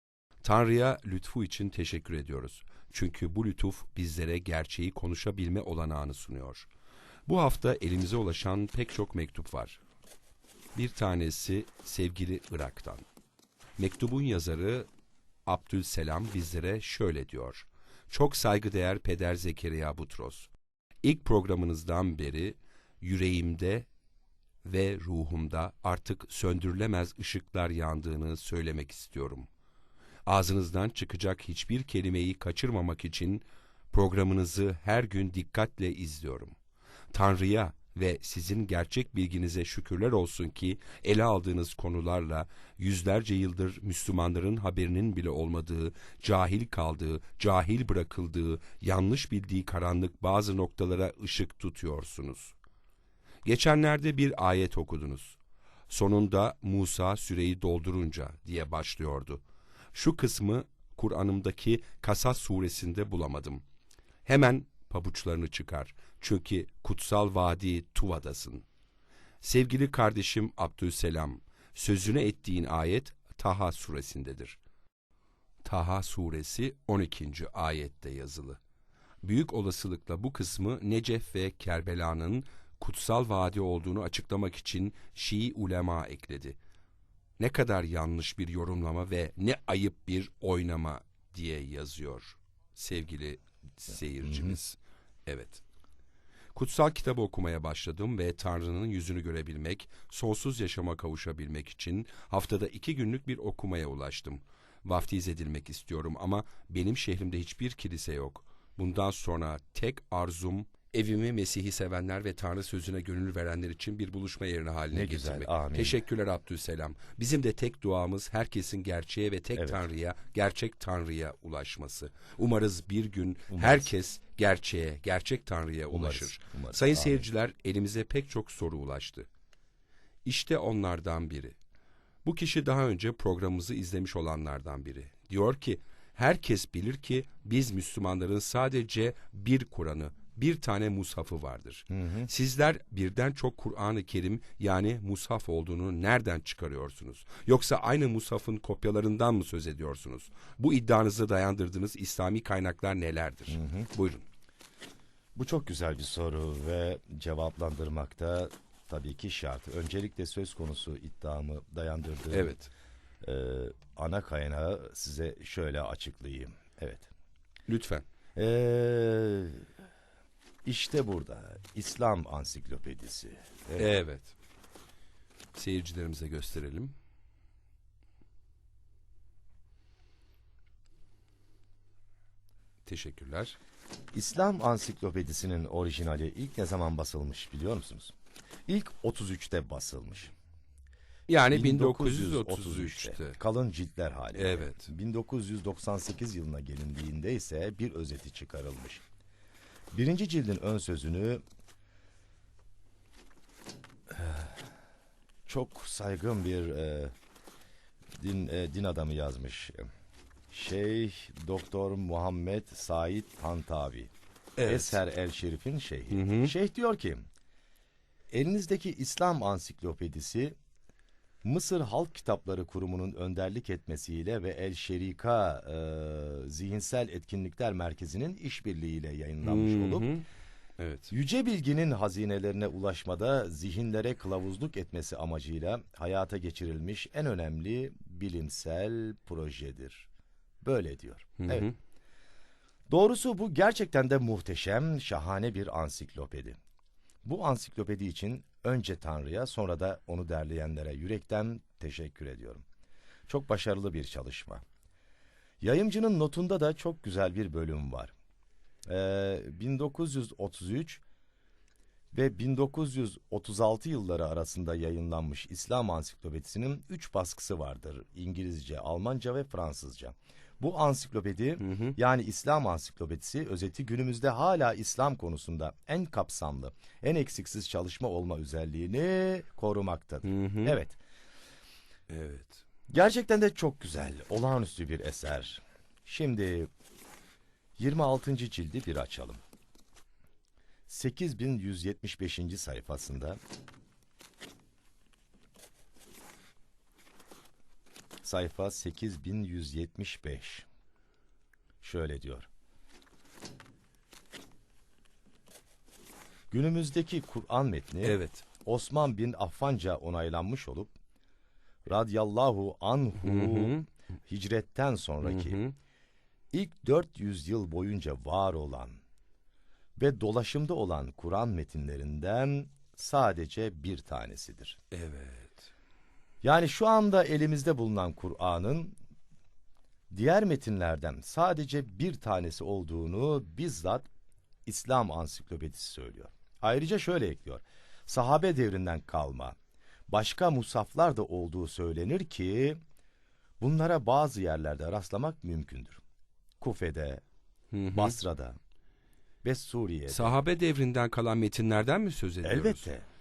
Tanrı'ya lütfu için teşekkür ediyoruz. Çünkü bu lütuf bizlere gerçeği konuşabilme olanağını sunuyor. Bu hafta elimize ulaşan pek çok mektup var. Bir tanesi sevgili Irak'tan. Mektubun yazarı Abdülselam bizlere şöyle diyor. Çok saygıdeğer Peder Zekeriya Butros. İlk programınızdan beri yüreğimde ve ruhumda artık söndürülemez ışıklar yandığını söylemek istiyorum. Ağzınızdan çıkacak hiçbir kelimeyi kaçırmamak için programınızı her gün dikkatle izliyorum. Tanrı'ya ve sizin gerçek bilginize şükürler olsun ki ele aldığınız konularla yüzlerce yıldır Müslümanların haberinin bile olmadığı, cahil kaldığı, cahil bırakıldığı, yanlış bildiği karanlık bazı noktalara ışık tutuyorsunuz. Geçenlerde bir ayet okudunuz. Sonunda Musa süreyi doldurunca diye başlıyordu. Şu kısmı Kur'an'ımdaki Kasas suresinde bulamadım. Hemen pabuçlarını çıkar. Çünkü kutsal vadi Tuva'dasın. Sevgili kardeşim Abdülselam, sözüne ettiğin ayet Taha suresindedir. Taha suresi 12. ayette yazılı. Büyük olasılıkla bu kısmı Necef ve Kerbela'nın kutsal vadi olduğunu açıklamak için Şii ulema ekledi. Ne kadar yanlış bir yorumlama ve ne ayıp bir oynama diye yazıyor sevgili seyircimiz. Evet. Kutsal kitabı okumaya başladım ve Tanrı'nın yüzünü görebilmek, sonsuz yaşama kavuşabilmek için haftada iki günlük bir okumaya ulaştım. Vaftiz edilmek istiyorum ama benim şehrimde hiçbir kilise yok. Bundan sonra tek arzum evimi Mesih'i sevenler ve Tanrı sözüne gönül verenler için bir buluşma yerine haline Ne güzel, getirmek. amin. Teşekkürler Abdülselam. Bizim de tek duamız herkesin gerçeğe ve tek Evet. Tanrı'ya, gerçek Tanrı'ya ulaşması. Umarız bir gün Umarız. herkes gerçeğe, gerçek Tanrı'ya ulaşır. umarız. Sayın Amin. seyirciler, elimize pek çok soru ulaştı. İşte onlardan biri. Bu kişi daha önce programımızı izlemiş olanlardan biri. Diyor ki, herkes bilir ki biz Müslümanların sadece bir Kur'an'ı, bir tane mushafı vardır. Sizler birden çok Kur'an-ı Kerim yani mushaf olduğunu nereden çıkarıyorsunuz? Yoksa aynı mushafın kopyalarından mı söz ediyorsunuz? Bu iddianızı dayandırdığınız İslami kaynaklar nelerdir? Buyurun. Bu çok güzel bir soru ve cevaplandırmakta tabii ki şart. Öncelikle söz konusu iddiamı dayandırdığım Evet. e, ana kaynağı size şöyle açıklayayım. Evet. Lütfen. Ee, işte burada İslam Ansiklopedisi. Evet. Evet. Seyircilerimize gösterelim. Teşekkürler. İslam Ansiklopedisinin orijinali ilk ne zaman basılmış biliyor musunuz? İlk 33'te basılmış. Yani 1933'te. 1933'te. Kalın ciltler halinde. Evet. 1998 yılına gelindiğinde ise bir özeti çıkarılmış. Birinci cildin ön sözünü eh, çok saygın bir eh, din eh, din adamı yazmış. Şeyh Doktor Muhammed Said Tantavi. Evet. Eser El Şerif'in şeyhi. Hı hı. Şeyh diyor ki, elinizdeki İslam ansiklopedisi Mısır Halk Kitapları Kurumu'nun önderlik etmesiyle ve El Şerika e, Zihinsel Etkinlikler Merkezi'nin işbirliğiyle yayınlanmış Hı olup. Evet. yüce bilginin hazinelerine ulaşmada zihinlere kılavuzluk etmesi amacıyla hayata geçirilmiş en önemli bilimsel projedir. Böyle diyor. Hı Evet. hı. Doğrusu bu gerçekten de muhteşem, şahane bir ansiklopedi. Bu ansiklopedi için önce Tanrı'ya sonra da onu derleyenlere yürekten teşekkür ediyorum. Çok başarılı bir çalışma. Yayımcının notunda da çok güzel bir bölüm var. Ee, 1933 ve 1936 yılları arasında yayınlanmış İslam Ansiklopedisinin üç baskısı vardır. İngilizce, Almanca ve Fransızca. Bu ansiklopedi Hı hı. yani İslam ansiklopedisi özeti günümüzde hala İslam konusunda en kapsamlı, en eksiksiz çalışma olma özelliğini korumaktadır. Hı hı. Evet, Evet. gerçekten de çok güzel, olağanüstü bir eser. Şimdi 26. cildi bir açalım. 8175. sayfasında sayfa 8175 şöyle diyor. Günümüzdeki Kur'an metni Evet. Osman bin Affanca onaylanmış olup radiyallahu anhu Hı hı. hicretten sonraki Hı hı. ilk 400 yıl boyunca var olan ve dolaşımda olan Kur'an metinlerinden sadece bir tanesidir. Evet. Yani şu anda elimizde bulunan Kur'an'ın diğer metinlerden sadece bir tanesi olduğunu bizzat İslam ansiklopedisi söylüyor. Ayrıca şöyle ekliyor. Sahabe devrinden kalma başka musaflar da olduğu söylenir ki bunlara bazı yerlerde rastlamak mümkündür. Kufe'de, Hı hı. Basra'da ve Suriye'de. Sahabe devrinden kalan metinlerden mi söz ediyoruz? Elbette.